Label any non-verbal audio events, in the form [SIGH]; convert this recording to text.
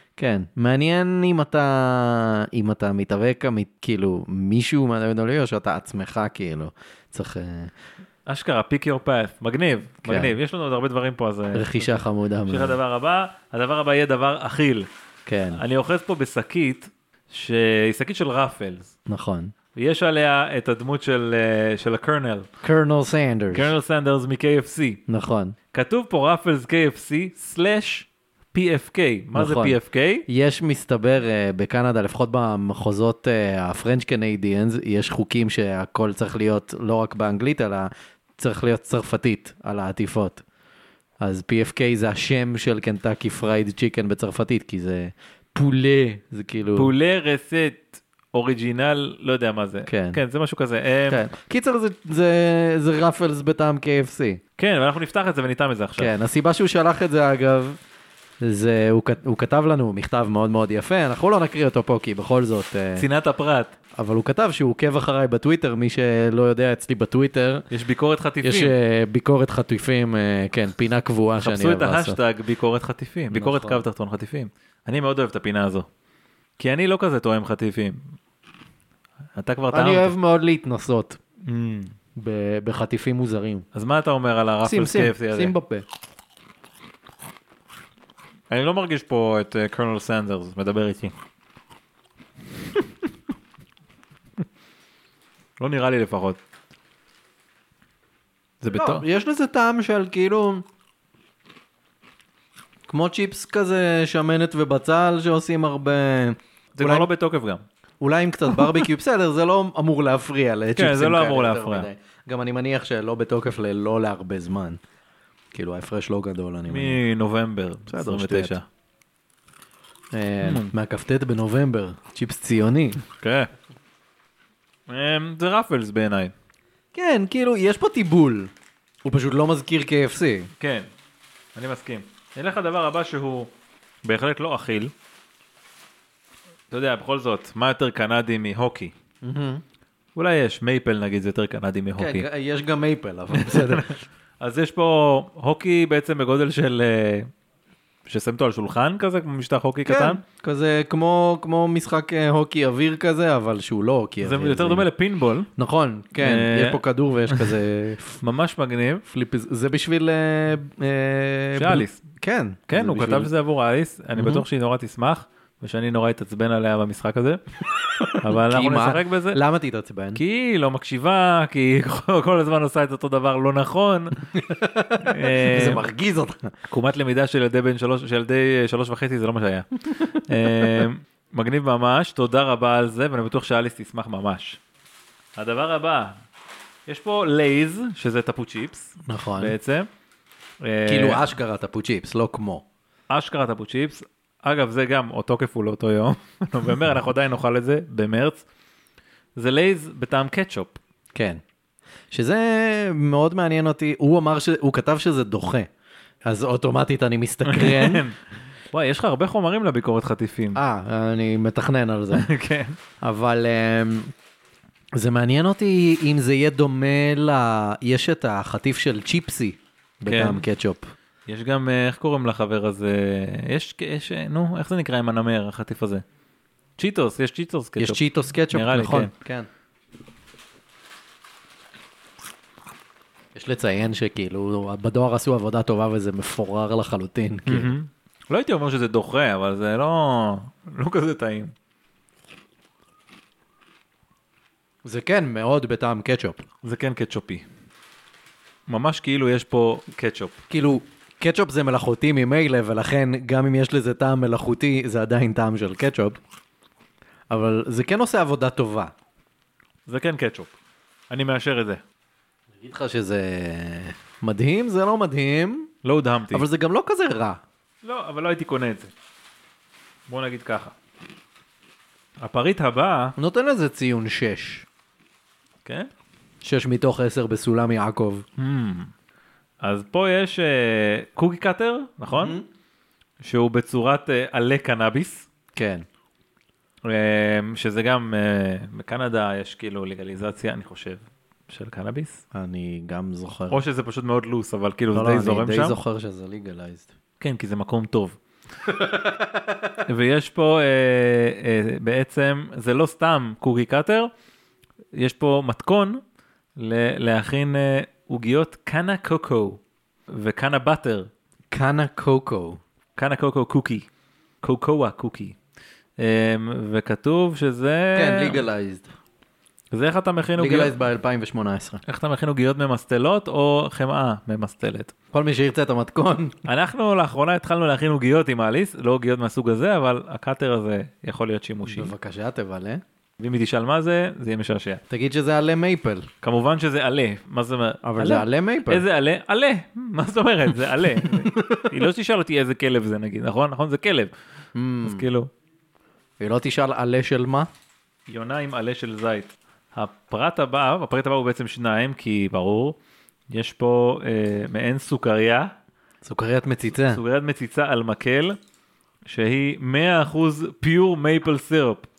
כן, מעניין אם אתה, אם אתה מתאבק אמית- כאילו מישהו מהדולי או שאתה עצמך כאילו. צריך אה, אשכרה, pick your path. מגניב, כן. מגניב. יש לנו עוד הרבה דברים פה, אז... אה, רכישה חמודה. נמשיך מאוד. לדבר הבא, הדבר הבא יהיה דבר אכיל. כן, אני אוחז פה בשקית, שהיא שקית של רפלס, נכון. ויש עליה את הדמות של, אה, של הקרנל, קרנל סנדרס. קרנל סנדרס מ-KFC. נכון. כתוב פה רפלס KFC סלאש PFK, מה זה נכון. PFK? יש מסתבר אה, בקנדה, לפחות במחוזות הפרנץ' קנדיאנס, יש חוקים שהכל צריך להיות לא רק באנגלית, אלא צריך להיות צרפתית על העטיפות. אז PFK זה השם של קנטקי פרייד צ'יקן בצרפתית, כי זה פולה, זה כאילו... פולה רסט אוריג'ינל, לא יודע מה זה. כן. כן, זה משהו כזה. אה, כן. קיצר זה, זה, זה רפלס בטעם KFC. כן, ואנחנו נפתח את זה ונטעם את זה עכשיו. כן, הסיבה שהוא שלח את זה אגב, זה הוא, כת- הוא כתב לנו מכתב מאוד מאוד יפה, אנחנו לא נקריא אותו פה כי בכל זאת, אה, צנעת הפרט, אבל הוא כתב שהוא עוקב אחריי בטוויטר, מי שלא יודע אצלי בטוויטר, יש ביקורת יש חטיפים. אה, ביקורת חטיפים, אה, כן, פינה קבועה שאני חפשו אוהב את לעשות. ההשטג ביקורת חטיפים, ביקורת נכון. קו תחתון חטיפים. אני מאוד אוהב את הפינה הזו. כי אני לא כזה תואם חטיפים. אתה כבר טעמת. אני אוהב מאוד להתנסות Mm. ב- בחטיפים מוזרים. אז מה אתה אומר על שים, הרפלס שים, KFC הזה? שים בפה. אני לא מרגיש פה את אה, קרנל סנדרס מדבר איתי. [LAUGHS] לא נראה לי לפחות. זה לא, בטוב. יש לזה טעם של כאילו... כמו צ'יפס כזה, שמנת ובצל שעושים הרבה... זה אולי- כבר לא בתוקף גם. אולי עם קצת [LAUGHS] ברביקיו, בסדר, זה לא אמור להפריע לצ'יפסים כאלה. זה לא אמור יותר להפריע. מדי. גם אני מניח שלא בתוקף ללא להרבה זמן. כאילו ההפרש לא גדול, אני מניח. מנובמבר בסדר, 29. שטויות. אה, מהכ"ט בנובמבר, צ'יפס ציוני. כן. אמ, זה רפלס בעיניי. כן, כאילו, יש פה טיבול. הוא פשוט לא מזכיר KFC. כן, אני מסכים. נלך לדבר הבא שהוא בהחלט לא אכיל. אתה יודע, בכל זאת, מה יותר קנדי מהוקי? אולי יש, מייפל נגיד זה יותר קנדי מהוקי. כן, יש גם מייפל, אבל בסדר. אז יש פה הוקי בעצם בגודל של... אה, ששם אותו על שולחן כזה, כמו משטח הוקי [LAUGHS] קטן. כן, כזה כמו, כמו משחק אה, הוקי אוויר כזה, אבל שהוא לא הוקי זה אוויר. יותר דומה לפינבול, נכון, כן, אה, יש פה כדור ויש [LAUGHS] כזה ממש מגניב. פליפ, זה בשביל... אה, אה, של אליס. כן. כן, זה הוא בשביל- כתב שזה עבור אליס, אני בטוח שהיא נורא תשמח, ושאני נורא אתעצבן עליה [LAUGHS] במשחק הזה. אבל כי אנחנו מה? נשחק בזה. למה תתעצבן? כי היא לא מקשיבה, כי [LAUGHS] היא כל הזמן עושה את אותו דבר לא [LAUGHS] נכון. אה, זה מרגיז אותך. עקומת למידה של ילדי בן שלוש, של ילדי אה, שלוש וחצי זה לא מה [LAUGHS] שהיה. אה, מגניב ממש, תודה רבה על זה, ואני בטוח שאליס תשמח ממש. הדבר הבא, יש פה לייז, שזה טפו צ'יפס, נכון. בעצם. אה, כאילו אשכרה טפו צ'יפס, לא כמו. אשכרה טפו צ'יפס. אגב, זה גם, התוקף הוא לאותו יום. [LAUGHS] נובמבר, אנחנו עדיין נאכל את זה במרץ. זה לייז בטעם קטשופ. כן. שזה מאוד מעניין אותי, הוא אמר, ש... הוא כתב שזה דוחה. אז אוטומטית אני [LAUGHS] מסתקרן. וואי, יש לך הרבה חומרים לביקורת חטיפים. אה, אני מתכנן [LAUGHS] על זה. כן. אבל אמ, זה מעניין אותי אם זה יהיה דומה ל... יש את החטיף של צ'יפסי כן. בטעם קטשופ. יש גם, אה, איך קוראים לחבר הזה? יש, יש, אה, נו, איך זה נקרא עם הנמר, החטיף הזה? צ'יטוס, יש צ'יטוס יש קטשופ. צ'יטוס קטשופ, נראה לי, נכון. כן. כן. יש לציין שכאילו בדואר עשו עבודה טובה וזה מפורר לחלוטין. כאילו. מהמם. לא הייתי אומר שזה דוחה, אבל זה לא, לא כזה טעים. זה כן מאוד בטעם קטשופ. זה כן קטשופי. ממש כאילו יש פה קטשופ. כאילו, קטשופ זה מלאכותי ממילא, ולכן גם אם יש לזה טעם מלאכותי, זה עדיין טעם של קטשופ. אבל זה כן עושה עבודה טובה. זה כן קטשופ. אני מאשר את זה. אגיד לך שזה מדהים, זה לא מדהים, לא הודהמתי. אבל זה גם לא כזה רע. לא, אבל לא הייתי קונה את זה. בוא נגיד ככה. הפריט הבא, נותן לזה ציון 6. כן? 6 מתוך 10 בסולם יעקב. Hmm. אז פה יש אה, קוקי קאטר, נכון? Mm-hmm. שהוא בצורת אה, עלה קנאביס, כן. אה, שזה גם אה, בקנדה יש כאילו לגליזציה, אני חושב, של קנאביס. אני גם זוכר. או שזה פשוט מאוד לוס, אבל כאילו לא, זה לא, די אני זורם די שם. זוכר שזה legalized. כן, כי זה מקום טוב. [LAUGHS] ויש פה אה, אה, בעצם, זה לא סתם קוקי קאטר, יש פה מתכון ל- להכין אה, עוגיות קאנה קוקו וקאנה באטר, קאנה קוקו. קאנה קוקו קוקי, קוקואה קוקי. אה, וכתוב שזה... כן, legalized. זה איך אתה מכין עוגיות, legalized ב-2018. איך אתה מכין עוגיות ממסטלות או חמאה ממסטלת. כל מי שירצה את [LAUGHS] המתכון. אנחנו לאחרונה התחלנו להכין עוגיות עם האליס, לא עוגיות מהסוג הזה, אבל הקאטר הזה יכול להיות שימושי. בבקשה, תבלה. ואם היא תשאל מה זה, זה יהיה משעשע. תגיד שזה עלה מייפל. כמובן שזה עלה, מה זה אומר? אבל זה עלה מייפל. איזה עלה? עלה, מה זאת אומרת? זה [LAUGHS] עלה. היא לא תשאל אותי איזה כלב זה נגיד, נכון? נכון, זה כלב. Mm. אז כאילו, היא לא תשאל עלה של מה? יונה עם עלה של זית. הפרט הבא, הפרט הבא הוא בעצם שניים, כי ברור, יש פה אה, מעין סוכריה, סוכריית מציצה. סוכריית מציצה על מקל, שהיא 100% פיור מייפל סירופ.